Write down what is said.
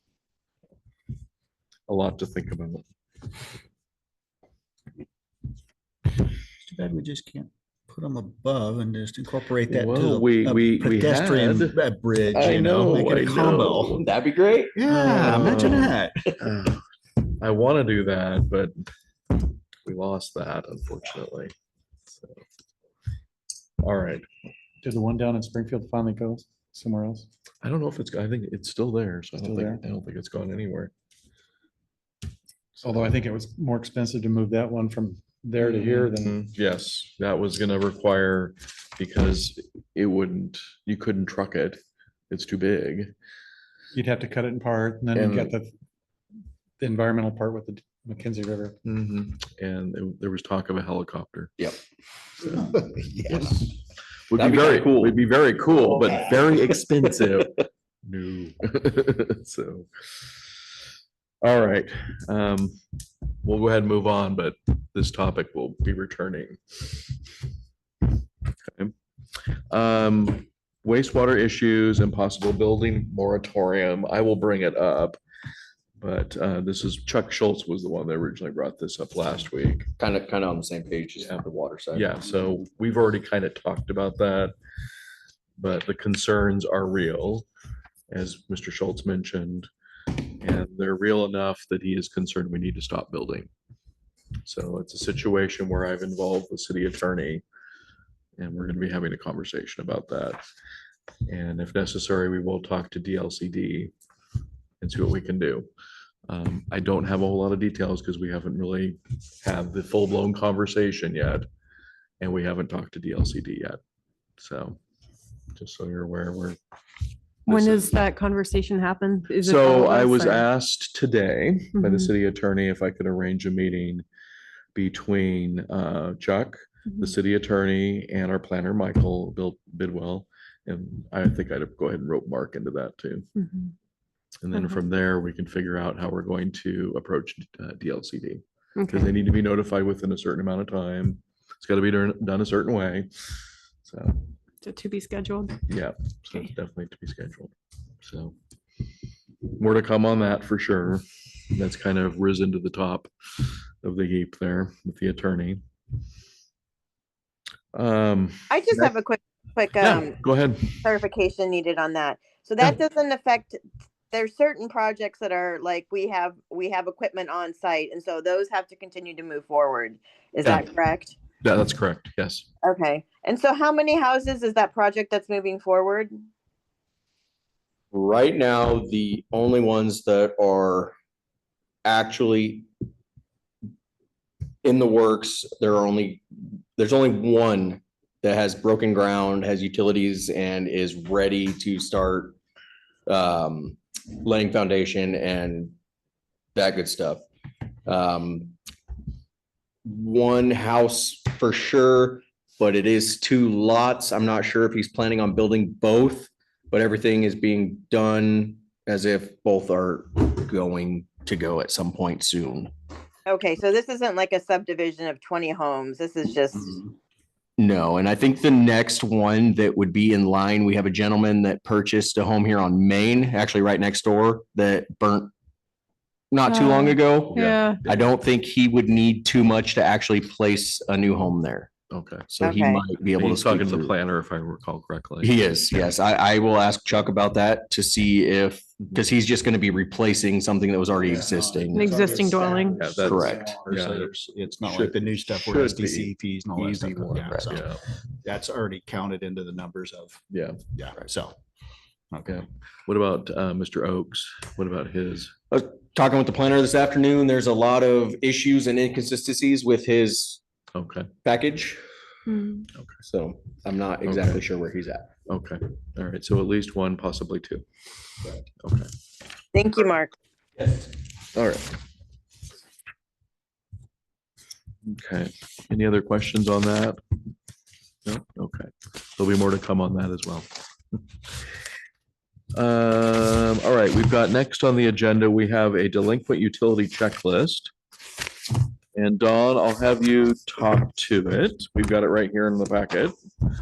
A lot to think about. Too bad we just can't put them above and just incorporate that to Well, the we- a we- we pedestrian had- uh, bridge. I you know, know, make it a I combo. That'd be great. Yeah, imagine Oh. that. Uh, I want to do that, but we lost that unfortunately. So, All right. Did the one down in Springfield finally go somewhere else? I don't know if it's, I think it's still there, so I don't Still think, I don't think it's gone anywhere. Although I think it was more expensive to move that one from there to here than, Mhm. Yes, that was gonna require, because it wouldn't, you couldn't truck it. It's too big. you'd have to cut it in part and then you got the the environmental part with the Mackenzie River. And there- there was talk of a helicopter. Yes. Would That'd be be kinda very, cool. would be very cool, but Yeah. very expensive. No. So. All right, um, we'll go ahead and move on, but this topic will be returning. Okay. Um, wastewater issues and possible building moratorium. I will bring it up. But, uh, this is Chuck Schultz was the one that originally brought this up last week. Kind of, kind of on the same page as Yeah. the water side. Yeah, so we've already kind of talked about that. But the concerns are real, as Mr. Schultz mentioned. And they're real enough that he is concerned we need to stop building. So it's a situation where I've involved the city attorney. And we're going to be having a conversation about that. And if necessary, we will talk to DLCD and see what we can do. Um, I don't have a whole lot of details because we haven't really had the full-blown conversation yet. And we haven't talked to DLCD yet. So just so you're aware, we're. When this does that conversation happen? Is it So all of I us was or- asked today by the Mhm. city attorney if I could arrange a meeting between uh, Chuck, the Mhm. city attorney, and our planner, Michael Bill Bidwell. And I think I'd go ahead and rope Mark into that too. Mhm. And then Okay. from there, we can figure out how we're going to approach uh, DLCD. Because they Okay, need to be notified within a certain amount of time. It's got to be done done a certain way. So. so to be scheduled. Yeah, so it's Okay. definitely to be scheduled. So more to come on that for sure. That's kind of risen to the top of the heap there with the attorney. Um, I just have a quick, quick yeah, um, go ahead. clarification needed on that. So that doesn't affect, there's certain projects that are like, we have, we have equipment on site. And so those have to continue to move forward. Is Yeah. that correct? Yeah, that's correct. Yes. Okay. And so how many houses is that project that's moving forward? Right now, the only ones that are actually in the works, there are only, there's only one that has broken ground, has utilities and is ready to start um, laying foundation and that good stuff. Um, one house for sure, but it is two lots. I'm not sure if he's planning on building both but everything is being done as if both are going to go at some point soon. Okay. So this isn't like a subdivision of 20 homes. This is just, Mm-hmm. No, and I think the next one that would be in line, we have a gentleman that purchased a home here on Main, actually right next door, that burnt not too long Oh. ago. Yeah, I don't think he would need too much to actually place a new home there, Okay. so he Okay. might be able to He's speak talking to the through. planner, if I recall correctly. He is, yes. I, I will ask Chuck about that to see if, because he's just going to be replacing something that was already Yeah. an existing. existing dwelling. Yeah, that's- Correct. Yeah, Yeah. there's- It's not should- like the new stuff should where be SDC fees and all that easy stuff. work, Yeah, so Yeah, That's already counted into the numbers of, yeah. yeah, so. Okay. What about uh, Mr. Oakes? What about his? talking with the planner this afternoon, there's a lot of issues and inconsistencies with his Okay, package. Mm. So I'm not exactly Okay. sure where he's at. okay. All right. So at least one, possibly two. Okay. thank you, Mark. All right. Okay, any other questions on that? No, okay, there'll be more to come on that as well. Um, all right, we've got next on the agenda, we have a delinquent utility checklist. And Dawn, I'll have you talk to it. We've got it right here in the packet.